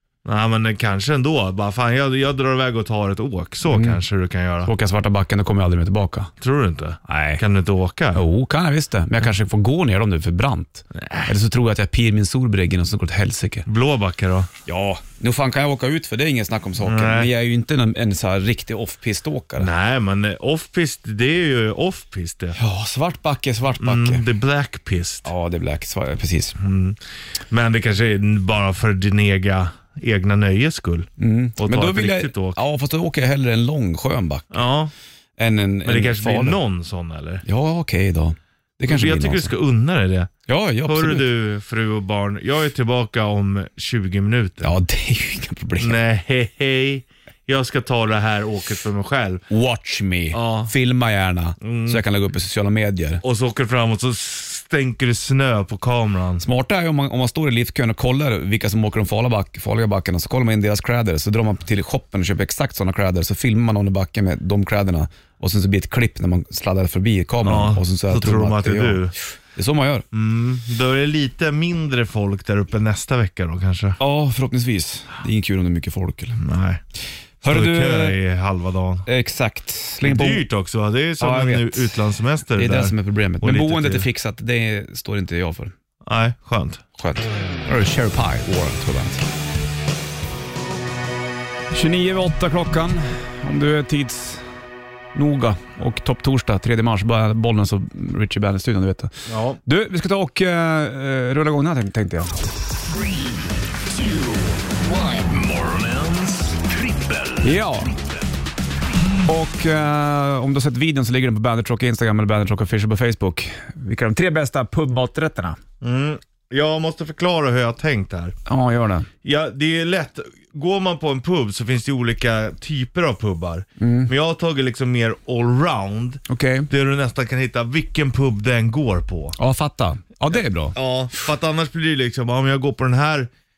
Nej, men kanske ändå. Bara, fan, jag, jag drar iväg och tar ett åk. Så Mm. kanske du kan göra. Åka svarta backen, då kommer jag aldrig mer tillbaka. Tror du inte? Nej. Kan du inte åka? Jo, kan jag visst det. Men jag kanske får gå ner om det är för brant. Eller så tror jag att jag pir min solbräggen och så går det åt helsike. Blå backe då? Ja, nu fan kan jag åka ut för det är ingen snack om saken. Nej. Men jag är ju inte en, en så här riktig off-pist-åkare. Nej, men eh, offpist, det är ju offpist det. Ja, svart backe, svart backe. Mm, det är blackpist. Ja, det är black, svart, precis. Men det kanske är bara för din ega, egna nöjes skull. Mm. Och ta ett riktigt jag, åk. Ja, fast då åker jag hellre en lång skön backe Ja, än en men det en kanske blir farlig. någon sån eller? Ja, okej då. Det kanske jag blir tycker någon du ska unna dig det. sån. Ja, ja, Hör absolut. du fru och barn, jag är tillbaka om 20 minuter. Ja, det är ju inga problem. Nej, hej, hej. Jag ska ta det här åket för mig själv. Watch me. Ja. Mm. Filma gärna så jag kan lägga upp i sociala medier. Och så åker du fram och så stänker du snö på kameran. Smarta är ju om man, om man står i liftkön och kollar vilka som åker de farliga, back, farliga backarna, så kollar man in deras kläder, så drar man till shoppen och köper exakt sådana kläder, så filmar man någon i backen med de kläderna och sen så blir det ett klipp när man sladdar förbi kameran Ja, och sen så, här så tror de att det är jag. du. Mm. Det är så man gör. Då är det lite mindre folk där uppe nästa vecka då kanske. Ja, förhoppningsvis. Det är inget kul om det är mycket folk. Eller? Nej. Hörru Står i kö du, i halva dagen. exakt. Det är Släng på. dyrt också. va? Det är som Ja, jag en vet. utlandssemester Det är där. det som är problemet. Och Men lite boendet till. är fixat, det står inte jag för. Nej, skönt. Skönt. Då är det Cherry Pie, Warrant på bandet. 29 över 8 klockan, om du är tidsnoga. Och topptorsdag, 3 mars, bara bollen så Richie Bandet-studion, du vet det. Ja. Du, vi ska ta och eh, rulla igång den här tänk- tänkte jag. Morgonens trippel. Ja. Och eh, om du har sett videon så ligger den på Bandit Rock Instagram eller Bandit Rock Official på Facebook. Vilka är de tre bästa pubmaträtterna? Jag måste förklara hur jag har tänkt här. Ja, gör det. Ja, det är lätt. Går man på en pub så finns det olika typer av pubbar. Men jag har tagit liksom mer allround. Okej. Där du nästan kan hitta vilken pub den går på. Ja, fatta. Ja, det är bra. Ja, för att annars blir det liksom, om jag går på den här